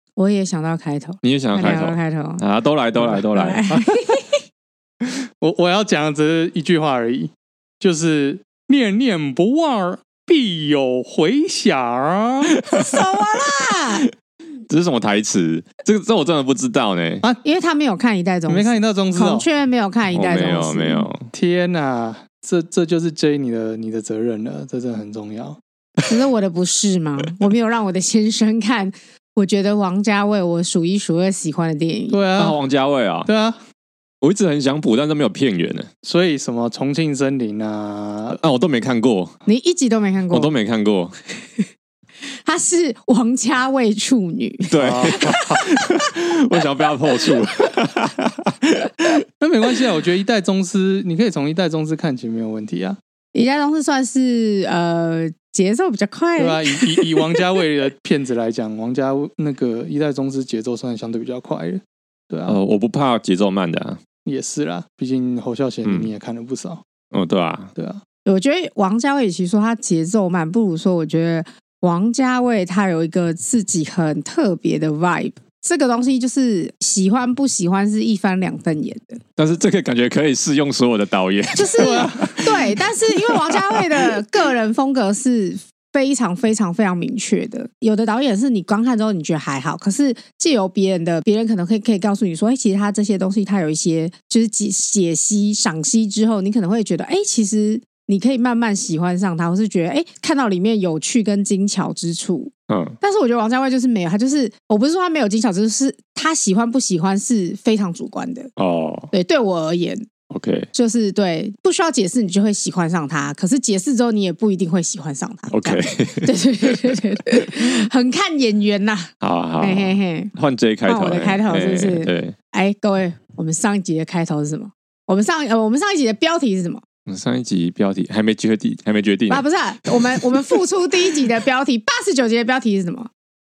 我也想到开头，你也想要开想到头开头，哎啊？都来，嗯都来，都 来！啊我我要讲的只是一句话而已，就是念念不忘，必有回响。 什么啦？这是什么台词？这个这我真的不知道呢。因为他没有看一代你宗师，没看你到宗师孔哦？雀没有看一我代宗哦没师，有，没有。天哪、这这就是追你的你的责任了，这真的很重要。可是我的不是吗？我没有让我的先生看，我觉得王家卫我数一数二喜欢的电影。对啊，啊，王家卫啊，对啊，我一直很想补，但是没有片源呢。所以什么重庆森林啊，啊，我都没看过，你一集都没看我都过，没看过。她是王家卫处女，对，啊 我想要被他破处。那没关系啊。我觉得一代宗师，你可以从一代宗师看起没有问题啊，李家东是算是呃节奏比较快对吧、啊以以以王家卫的片子来讲，王家卫那个一代宗师节奏算相对比较快的，对啊，呃，我不怕节奏慢的啊。也是啦，毕竟侯孝贤嗯你也看了不少，哦，对啊，对啊，我觉得王家卫与其说他节奏慢，不如说我觉得王家卫他有一个自己很特别的 vibe。这个东西就是喜欢不喜欢是一翻两瞪眼的，但是这个感觉可以适用所有的导演。 就是对。但是因为王家卫的个人风格是非常非常非常明确的，有的导演是你观看之后你觉得哎还好，可是借由别人的，别人可能可以可以告诉你说，哎、其实他这些东西他有一些就是解解析、赏析之后，你可能会觉得，哎、其实你可以慢慢喜欢上他，或是觉得，哎、看到里面有趣跟精巧之处。嗯，但是我觉得王家卫就是没有，他就是我不是说他没有精巧之处，是他喜欢不喜欢是非常主观的。哦对，对我而言， ，OK，OK， 就是对，不需要解释你就会喜欢上他，可是解释之后你也不一定会喜欢上他。这样对对对对对对，很看演员呐、好啊好哦啊嘿。嘿嘿，换 J 开头，换我的开头哎是不是哎对，哎，各位，我们上一集的开头是什么？我们上呃，我们上一集的标题是什么？我们上一集标题还没决定，还没决定呢啊，，不是啊、我们我们付出第一集的标题，八十九集的标题是什么？